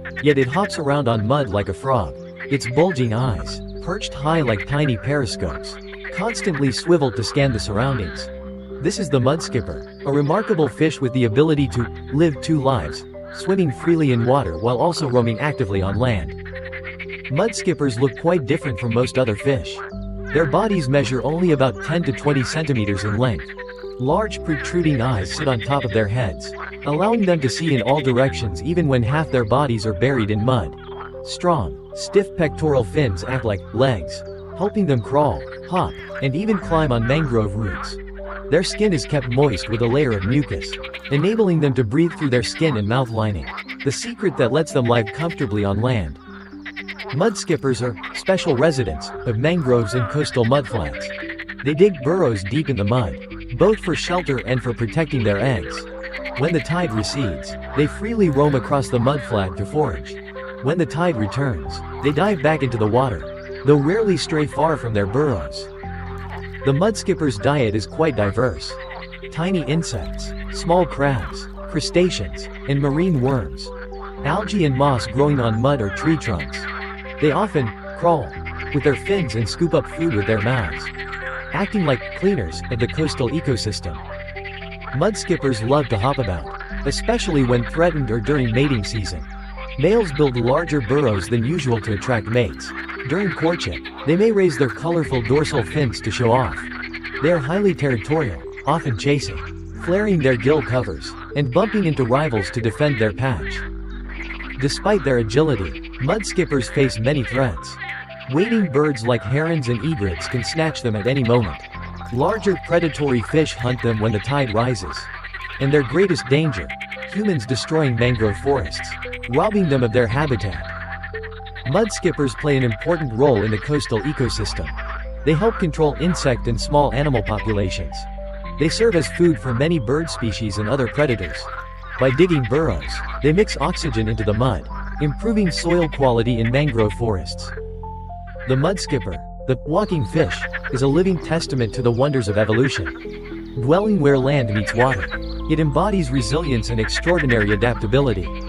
Yet it hops around on mud like a frog. Its bulging eyes, perched high like tiny periscopes, constantly swivel to scan the surroundings. This is the mudskipper, a remarkable fish with the ability to live two lives, swimming freely in water while also roaming actively on land. Mudskippers look quite different from most other fish. Their bodies measure only about 10 to 20 centimeters in length. Large protruding eyes sit on top of their heads, allowing them to see in all directions even when half their bodies are buried in mud. Strong, stiff pectoral fins act like legs, helping them crawl, hop, and even climb on mangrove roots. Their skin is kept moist with a layer of mucus, enabling them to breathe through their skin and mouth lining, the secret that lets them live comfortably on land. Mudskippers are special residents of mangroves and coastal mudflats. They dig burrows deep in the mud, both for shelter and for protecting their eggs. When the tide recedes, they freely roam across the mudflat to forage. When the tide returns, they dive back into the water, though rarely stray far from their burrows. The mudskipper's diet is quite diverse. Tiny insects, small crabs, crustaceans, and marine worms. Algae and moss growing on mud or tree trunks. They often crawl with their fins and scoop up food with their mouths, acting like cleaners of the coastal ecosystem. Mudskippers love to hop about, especially when threatened or during mating season. Males build larger burrows than usual to attract mates. During courtship, they may raise their colorful dorsal fins to show off. They are highly territorial, often chasing, flaring their gill covers, and bumping into rivals to defend their patch. Despite their agility, mudskippers face many threats. Wading birds like herons and egrets can snatch them at any moment. Larger predatory fish hunt them when the tide rises. And their greatest danger, humans destroying mangrove forests, robbing them of their habitat. Mudskippers play an important role in the coastal ecosystem. They help control insect and small animal populations. They serve as food for many bird species and other predators. By digging burrows, they mix oxygen into the mud, improving soil quality in mangrove forests. The mudskipper, the walking fish, is a living testament to the wonders of evolution. Dwelling where land meets water, it embodies resilience and extraordinary adaptability.